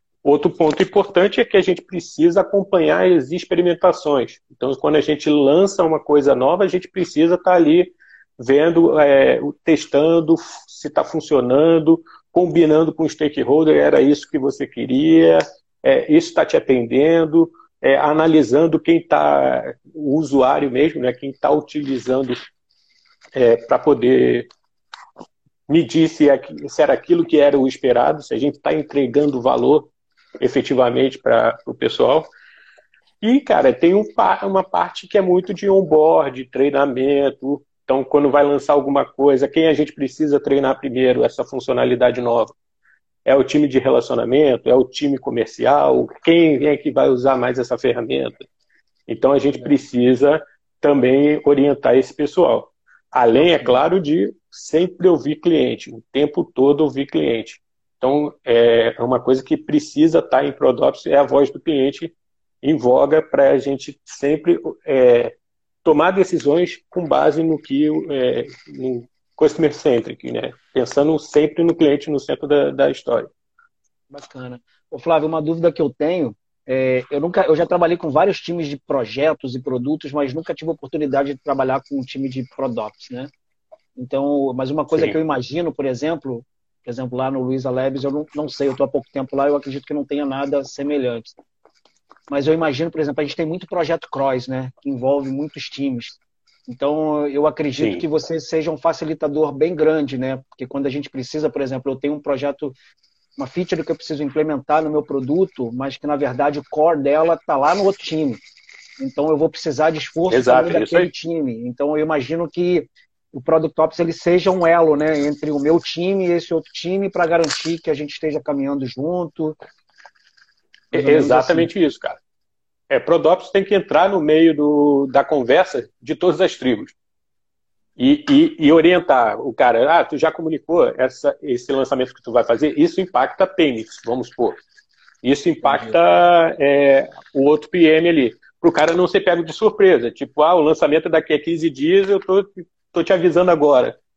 Outro ponto importante é que a gente precisa acompanhar as experimentações. Então, quando a gente lança uma coisa nova, a gente precisa estar ali vendo, é, testando se está funcionando, combinando com o stakeholder, era isso que você queria, é, isso está te atendendo, é, analisando quem está, o usuário mesmo, né, quem está utilizando é, para poder medir se, é, se era aquilo que era o esperado, se a gente está entregando valor efetivamente para o pessoal. E, cara, tem um, uma parte que é muito de onboard, treinamento. Então, quando vai lançar alguma coisa, quem a gente precisa treinar primeiro essa funcionalidade nova? É o time de relacionamento? É o time comercial? Quem é que vai usar mais essa ferramenta? Então a gente precisa também orientar esse pessoal. Além, é claro, de sempre ouvir cliente, o tempo todo ouvir cliente. Então, é uma coisa que precisa estar em ProDops é a voz do cliente em voga para a gente sempre é, tomar decisões com base no que é, no customer centric, né? Pensando sempre no cliente no centro da, da história. Bacana. Ô, Flávio, uma dúvida que eu tenho é, eu nunca, eu já trabalhei com vários times de projetos e produtos, mas nunca tive a oportunidade de trabalhar com um time de products, né? Então, mas uma coisa Sim. que eu imagino, por exemplo, por exemplo, lá no Luiza Labs, eu não, não sei, eu estou há pouco tempo lá, eu acredito que não tenha nada semelhante. Mas eu imagino, por exemplo, a gente tem muito projeto cross, né? Que envolve muitos times. Então, eu acredito Sim. que você seja um facilitador bem grande, né? Porque quando a gente precisa, por exemplo, eu tenho um projeto uma feature que eu preciso implementar no meu produto, mas que na verdade o core dela está lá no outro time. Então eu vou precisar de esforço Exato, daquele time. Então eu imagino que o Product Ops ele seja um elo, né, entre o meu time e esse outro time para garantir que a gente esteja caminhando junto. É exatamente assim. isso, cara. É, Prodops tem que entrar no meio do, da conversa de todas as tribos e, e, e, orientar o cara, ah, tu já comunicou essa, esse lançamento que tu vai fazer, isso impacta tênis, vamos supor. Isso impacta é, o outro PM ali. Para o cara não ser pego de surpresa. Tipo, ah, o lançamento é daqui a 15 dias, eu tô, tô te avisando agora.